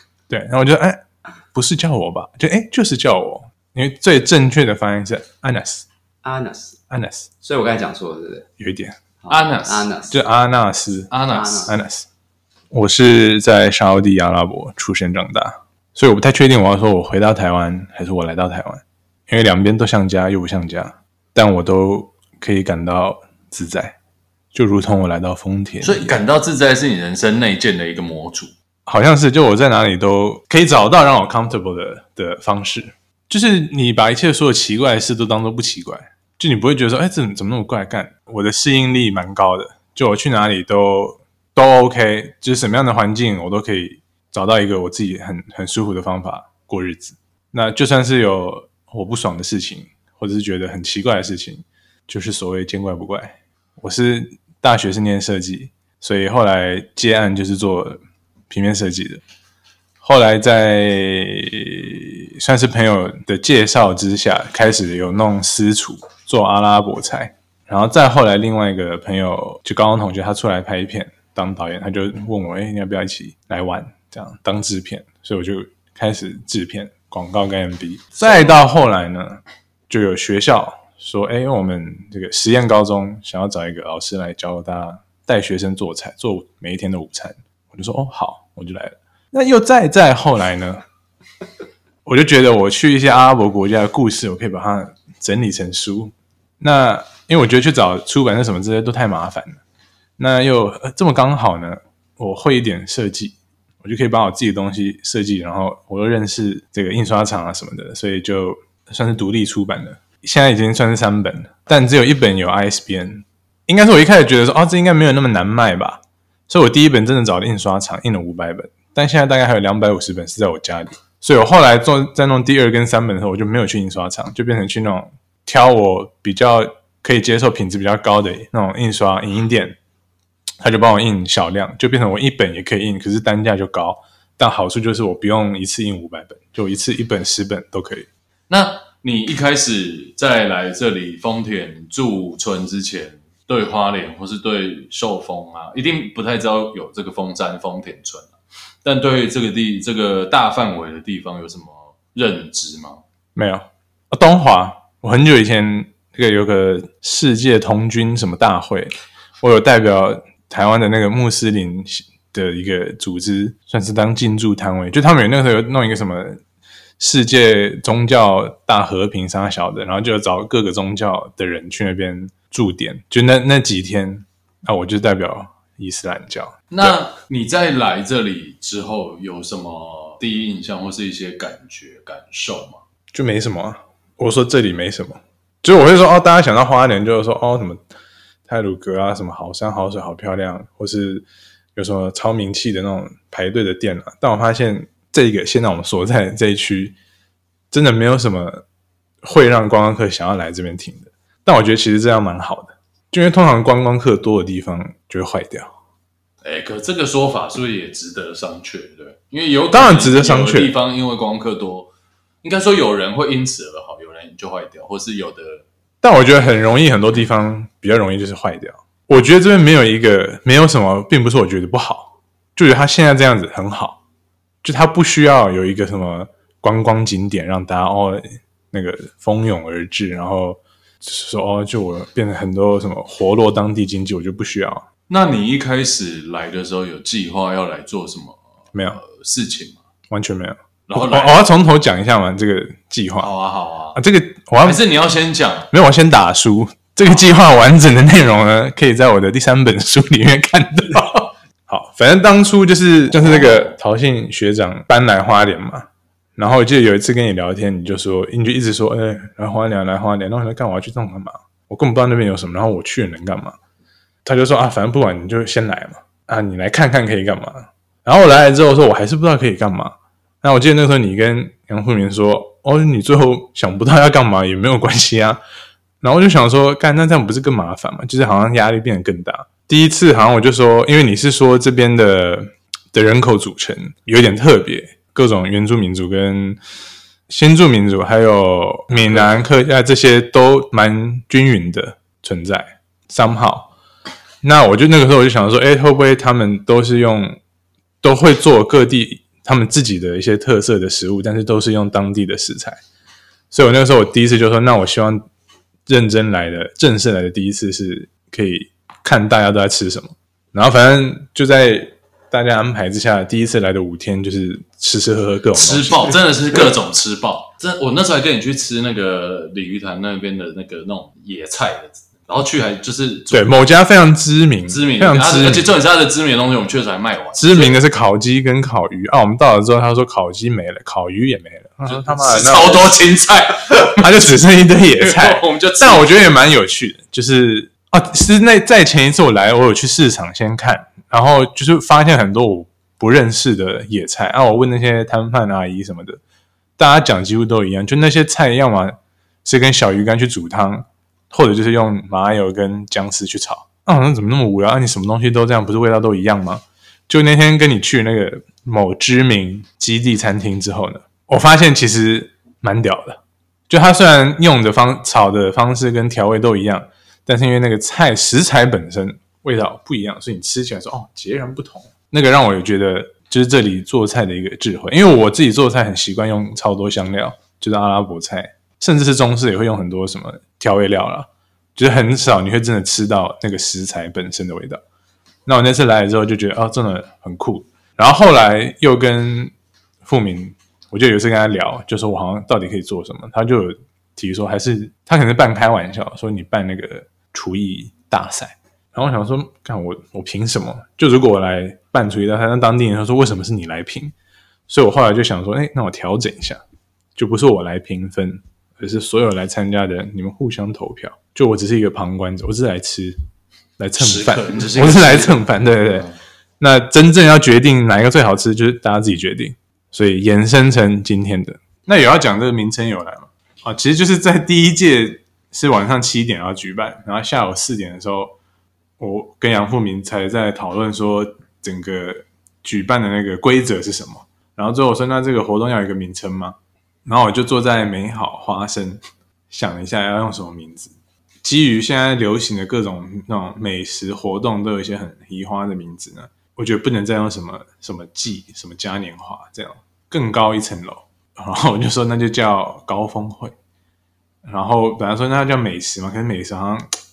对，然后我就哎不是叫我吧，就哎就是叫我，因为最正确的发音是 Anas，Anas，Anas，所以我刚才讲错了，对不对有一点，阿纳斯就阿纳斯阿纳斯斯，Anas，我是在沙烏地阿拉伯出生长大，所以我不太确定我要说我回到台湾还是我来到台湾，因为两边都像家又不像家，但我都可以感到自在，就如同我来到丰田，所以感到自在是你人生内建的一个模组。好像是就我在哪里都可以找到让我 comfortable 的的方式，就是你把一切所有奇怪的事都当做不奇怪，就你不会觉得说，哎，怎么怎么那么怪干？我的适应力蛮高的，就我去哪里都都 OK，就是什么样的环境我都可以找到一个我自己很很舒服的方法过日子。那就算是有我不爽的事情，或者是觉得很奇怪的事情，就是所谓见怪不怪。我是大学是念设计，所以后来接案就是做平面设计的。后来在算是朋友的介绍之下，开始有弄私厨，做阿拉伯菜。然后再后来，另外一个朋友就高中同学，他出来拍片当导演，他就问我：“哎，你要不要一起来玩？这样当制片？”所以我就开始制片广告跟 MV。再到后来呢，就有学校说：“哎，我们这个实验高中想要找一个老师来教大家带学生做菜，做每一天的午餐。”我就说：“哦，好，我就来了。”那又再再后来呢，我就觉得我去一些阿拉伯国家的故事，我可以把它整理成书。那因为我觉得去找出版社什么这些都太麻烦了。那又、这么刚好呢，我会一点设计，我就可以把我自己的东西设计，然后我又认识这个印刷厂啊什么的，所以就算是独立出版的。现在已经算是三本了，但只有一本有 ISBN。应该是我一开始觉得说，哦，这应该没有那么难卖吧，所以我第一本真的找了印刷厂印了五百本，但现在大概还有两百五十本是在我家里。所以我后来做在弄第二跟三本的时候，我就没有去印刷厂，就变成去那种挑我比较可以接受品质比较高的那种印刷影印店，他就帮我印小量，就变成我一本也可以印，可是单价就高。但好处就是我不用一次印五百本，就一次一本十本都可以。那你一开始在来这里丰田驻村之前，对花莲或是对寿丰啊，一定不太知道有这个丰山丰田村。但对这个地这个大范围的地方有什么认知吗？没有，啊东华，我很久以前这个有个世界童军什么大会，我有代表台湾的那个穆斯林的一个组织，算是当进驻摊位，就他们有那个时候有弄一个什么世界宗教大和平啥小的，然后就找各个宗教的人去那边驻点，就那那几天，那我就代表伊斯兰教。那你在来这里之后有什么第一印象或是一些感觉感受吗？就没什么、啊。我说这里没什么，就是我会说哦，大家想到花莲就是说哦什么泰鲁阁啊，什么好山好水好漂亮，或是有什么超名气的那种排队的店啊。但我发现这个现在我们所在这一区，真的没有什么会让观光客想要来这边停的。但我觉得其实这样蛮好的，就因为通常观光客多的地方就会坏掉。哎，可这个说法是不是也值得商榷？对，因为有当然值得商榷地方因为观光客多，应该说有人会因此而好，有人就坏掉，或是有的但我觉得很容易，很多地方比较容易就是坏掉。我觉得这边没有一个没有什么，并不是我觉得不好，就觉得它现在这样子很好，就他不需要有一个什么观光景点让大家哦那个蜂拥而至，然后就是说哦，就我变得很多什么活络当地经济，我就不需要，那你一开始来的时候有计划要来做什么没有，呃事情吗？完全没有。然后我我我要从头讲一下嘛，这个计划好啊好啊啊，，这个我要还是你要先讲没有，我先打书。这个计划完整的内容呢，可以在我的第三本书里面看到。好，反正当初就是就是那个陶信学长搬来花莲嘛，然后我记得有一次跟你聊天，你就说你就一直说，哎、来花莲来花莲，然后我说干嘛要去这种干嘛？我根本不知道那边有什么，然后我去了能干嘛？他就说啊，反正不管你就先来嘛，啊，你来看看可以干嘛？然后我来了之后说，我还是不知道可以干嘛。那我记得那时候你跟杨富明说，哦，你最后想不到要干嘛也没有关系啊。然后我就想说，干那这样不是更麻烦吗？就是好像压力变得更大。第一次好像我就说，因为你是说这边的的人口组成有点特别，各种原住民族跟先住民族，还有闽南客家这些都蛮均匀的存在。somehow，那我就那个时候我就想说，哎，会不会他们都是用都会做各地他们自己的一些特色的食物，但是都是用当地的食材。所以我那个时候我第一次就说，那我希望认真来的正式来的第一次是可以看大家都在吃什么，然后反正就在大家安排之下，第一次来的五天就是吃吃喝喝各种吃爆，真的是各种吃爆。真，我那时候还跟你去吃那个鲤鱼潭那边的那个那种野菜的，然后去还就是对某家非常知名，知名，非常知名而且。重点是它的知名的东西，我们确实还卖完。知名的是烤鸡跟烤鱼啊，我们到了之后，他说烤鸡没了，烤鱼也没了，他说他妈的超多青菜，他就只剩一堆野菜，我们就吃但我觉得也蛮有趣的，就是哦，是那在前一次我来，我有去市场先看，然后就是发现很多我不认识的野菜啊，我问那些摊贩阿姨什么的，大家讲几乎都一样，就那些菜要么是跟小鱼干去煮汤，或者就是用麻油跟姜丝去炒。那怎么那么无聊啊？你什么东西都这样，不是味道都一样吗？就那天跟你去那个某知名基地餐厅之后呢，我发现其实蛮屌的。就它虽然用的方炒的方式跟调味都一样，但是因为那个菜食材本身味道不一样，所以你吃起来说哦截然不同。那个让我也觉得就是这里做菜的一个智慧，因为我自己做菜很习惯用超多香料，就是阿拉伯菜，甚至是中式也会用很多什么调味料啦，就是很少你会真的吃到那个食材本身的味道。那我那次来了之后就觉得哦，真的很酷。然后后来又跟富明，我就有一次跟他聊，就说我好像到底可以做什么，他就有提说还是他可能半开玩笑说你办那个厨艺大赛。然后我想说，看我我凭什么？就如果我来办厨艺大赛，那当地人他说为什么是你来评？所以我后来就想说，哎，那我调整一下，就不是我来评分，而是所有来参加的人，你们互相投票。就我只是一个旁观者，我只是来吃，来蹭饭 我是来蹭饭，对对对。那真正要决定哪一个最好吃，就是大家自己决定。所以延伸成今天的。那有要讲这个名称由来吗？啊，其实就是在第一届是晚上七点要举办，然后下午四点的时候，我跟杨富明才在讨论说整个举办的那个规则是什么。然后最后我说，那这个活动要有一个名称吗？然后我就坐在美好花生想一下要用什么名字。基于现在流行的各种那种美食活动，都有一些很移花的名字呢。我觉得不能再用什么什么季、什么嘉年华这样更高一层楼。然后我就说那就叫高峰会。然后本来说那叫美食嘛，可是美食好像